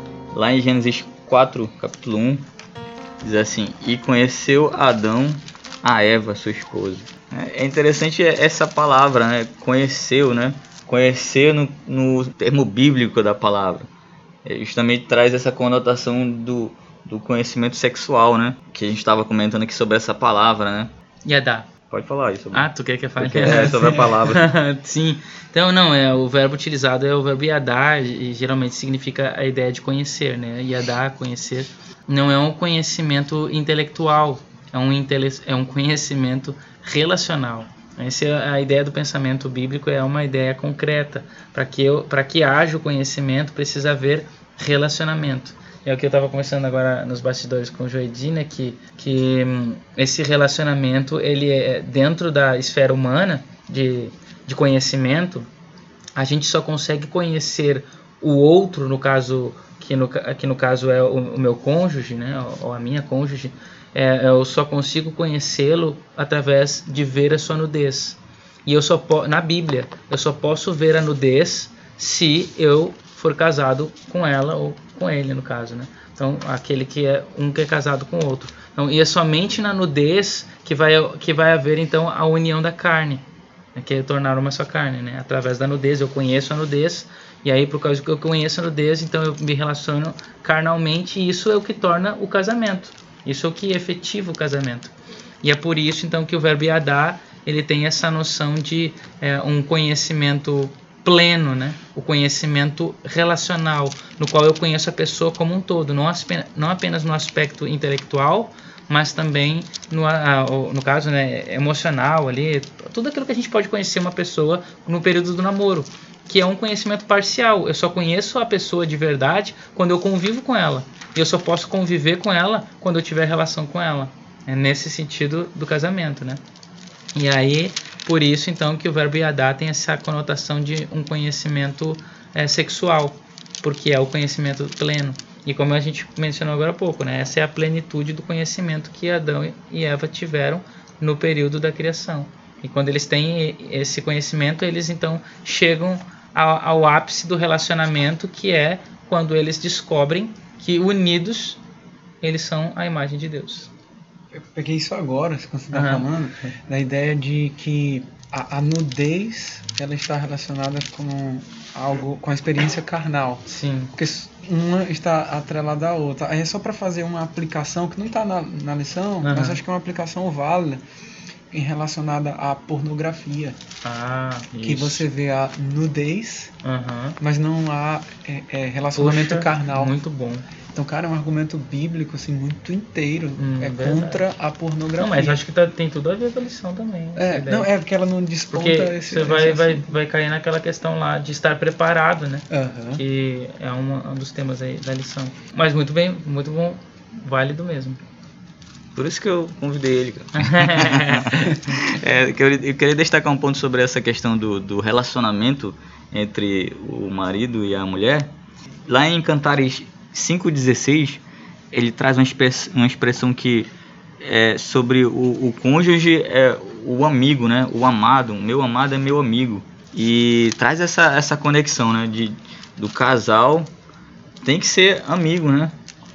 Lá em Gênesis 4, capítulo 1, diz assim: E conheceu Adão a Eva, sua esposa. É interessante essa palavra, né? Conheceu, né? Conhecer no, no termo bíblico da palavra. É, justamente traz essa conotação do, do conhecimento sexual, né? Que a gente estava comentando aqui sobre essa palavra, né? Yadá. Pode falar isso. Ah, tu quer que eu fale? É, sobre a palavra. Sim. Então, não, é, o verbo utilizado é o verbo yadá, e geralmente significa a ideia de conhecer, né? Yadá, conhecer. Não é um conhecimento intelectual, é um, intele é um conhecimento relacional. Essa é a ideia do pensamento bíblico, é uma ideia concreta. Para que, eu, que haja o conhecimento, precisa haver relacionamento é o que eu estava conversando agora nos bastidores com o Joedina, né, que, que hum, esse relacionamento, ele é dentro da esfera humana de, de conhecimento, a gente só consegue conhecer o outro, no caso, que no, que no caso é o, o meu cônjuge, né, ou a minha cônjuge, é, eu só consigo conhecê-lo através de ver a sua nudez. E eu só na Bíblia, eu só posso ver a nudez se eu for casado com ela ou com ele, no caso, né? Então, aquele que é um que é casado com o outro. Então, e é somente na nudez que vai, que vai haver, então, a união da carne, né? que é tornar uma só carne, né? Através da nudez, eu conheço a nudez, e aí, por causa que eu conheço a nudez, então eu me relaciono carnalmente, e isso é o que torna o casamento. Isso é o que efetiva o casamento. E é por isso, então, que o verbo yadá, ele tem essa noção de é, um conhecimento pleno, né? o conhecimento relacional, no qual eu conheço a pessoa como um todo, não, não apenas no aspecto intelectual, mas também no, no caso né, emocional ali, tudo aquilo que a gente pode conhecer uma pessoa no período do namoro, que é um conhecimento parcial. Eu só conheço a pessoa de verdade quando eu convivo com ela. E eu só posso conviver com ela quando eu tiver relação com ela. É nesse sentido do casamento, né? E aí por isso, então, que o verbo yadá tem essa conotação de um conhecimento é, sexual, porque é o conhecimento pleno. E como a gente mencionou agora há pouco, né, essa é a plenitude do conhecimento que Adão e Eva tiveram no período da criação. E quando eles têm esse conhecimento, eles então chegam ao, ao ápice do relacionamento, que é quando eles descobrem que unidos eles são a imagem de Deus eu peguei isso agora, quando você está uhum. falando, da ideia de que a, a, nudez ela está relacionada com algo, com a experiência carnal. Sim. Porque uma está atrelada à outra. Aí é só para fazer uma aplicação que não está na, na lição, uhum. mas acho que é uma aplicação válida em relacionada à pornografia. Ah, que isso. você vê a nudez, uhum. mas não há é, é, relacionamento Poxa, carnal. Muito bom. Então, cara, é um argumento bíblico assim muito inteiro. Hum, é verdade. contra a pornografia. Não, mas acho que tá, tem tudo a ver com a lição também. É, não, é porque ela não desponta porque esse. Você vai, vai, vai cair naquela questão lá de estar preparado, né? Uhum. Que é uma, um dos temas aí da lição. Mas muito bem, muito bom, válido mesmo. Por isso que eu convidei ele, cara. é, eu, eu queria destacar um ponto sobre essa questão do, do relacionamento entre o marido e a mulher. Lá em Cantares 5,16, ele traz uma, express, uma expressão que é sobre o, o cônjuge, é o amigo, né? O amado, meu amado é meu amigo. E traz essa, essa conexão, né? De, do casal tem que ser amigo, né?